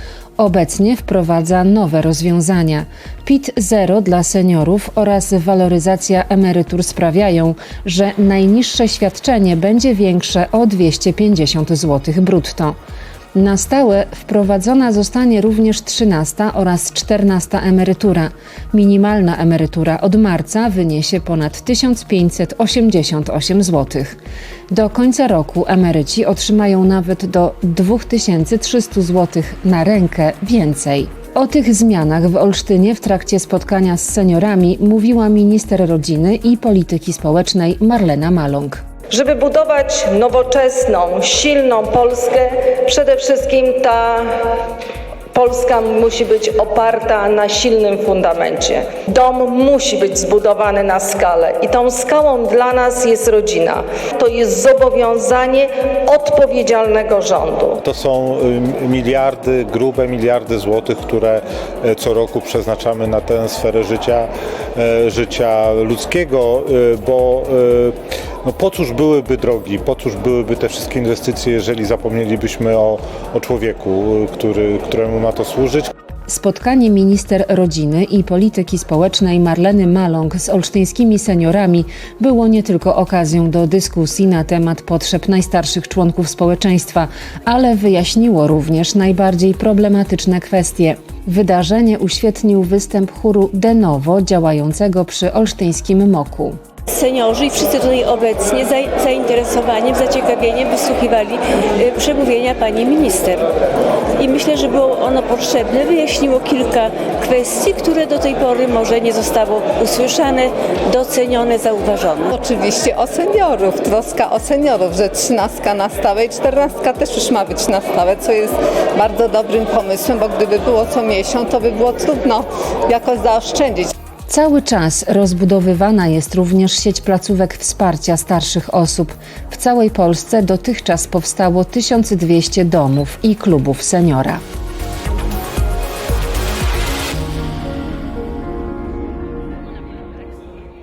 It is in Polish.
Obecnie wprowadza nowe rozwiązania. PIT zero dla seniorów oraz waloryzacja emerytur sprawiają, że najniższe świadczenie będzie większe o 250 zł brutto. Na stałe wprowadzona zostanie również 13 oraz 14 emerytura. Minimalna emerytura od marca wyniesie ponad 1588 zł. Do końca roku emeryci otrzymają nawet do 2300 zł na rękę więcej. O tych zmianach w Olsztynie w trakcie spotkania z seniorami mówiła minister rodziny i polityki społecznej Marlena Maląg. Żeby budować nowoczesną, silną Polskę, przede wszystkim ta Polska musi być oparta na silnym fundamencie. Dom musi być zbudowany na skalę i tą skałą dla nas jest rodzina. To jest zobowiązanie odpowiedzialnego rządu. To są y, miliardy, grube miliardy złotych, które e, co roku przeznaczamy na tę sferę życia, e, życia ludzkiego, y, bo y, no po cóż byłyby drogi, po cóż byłyby te wszystkie inwestycje, jeżeli zapomnielibyśmy o, o człowieku, który, któremu ma to służyć. Spotkanie minister rodziny i polityki społecznej Marleny Maląg z olsztyńskimi seniorami było nie tylko okazją do dyskusji na temat potrzeb najstarszych członków społeczeństwa, ale wyjaśniło również najbardziej problematyczne kwestie. Wydarzenie uświetnił występ chóru Denowo działającego przy olsztyńskim Moku. Seniorzy i wszyscy tutaj obecnie za- zainteresowaniem, zaciekawieniem wysłuchiwali y, przemówienia pani minister. I myślę, że było ono potrzebne, wyjaśniło kilka kwestii, które do tej pory może nie zostało usłyszane, docenione, zauważone. Oczywiście o seniorów, troska o seniorów, że trzynastka na stałe i czternastka też już ma być na stałe, co jest bardzo dobrym pomysłem, bo gdyby było co miesiąc, to by było trudno jakoś zaoszczędzić. Cały czas rozbudowywana jest również sieć placówek wsparcia starszych osób. W całej Polsce dotychczas powstało 1200 domów i klubów seniora.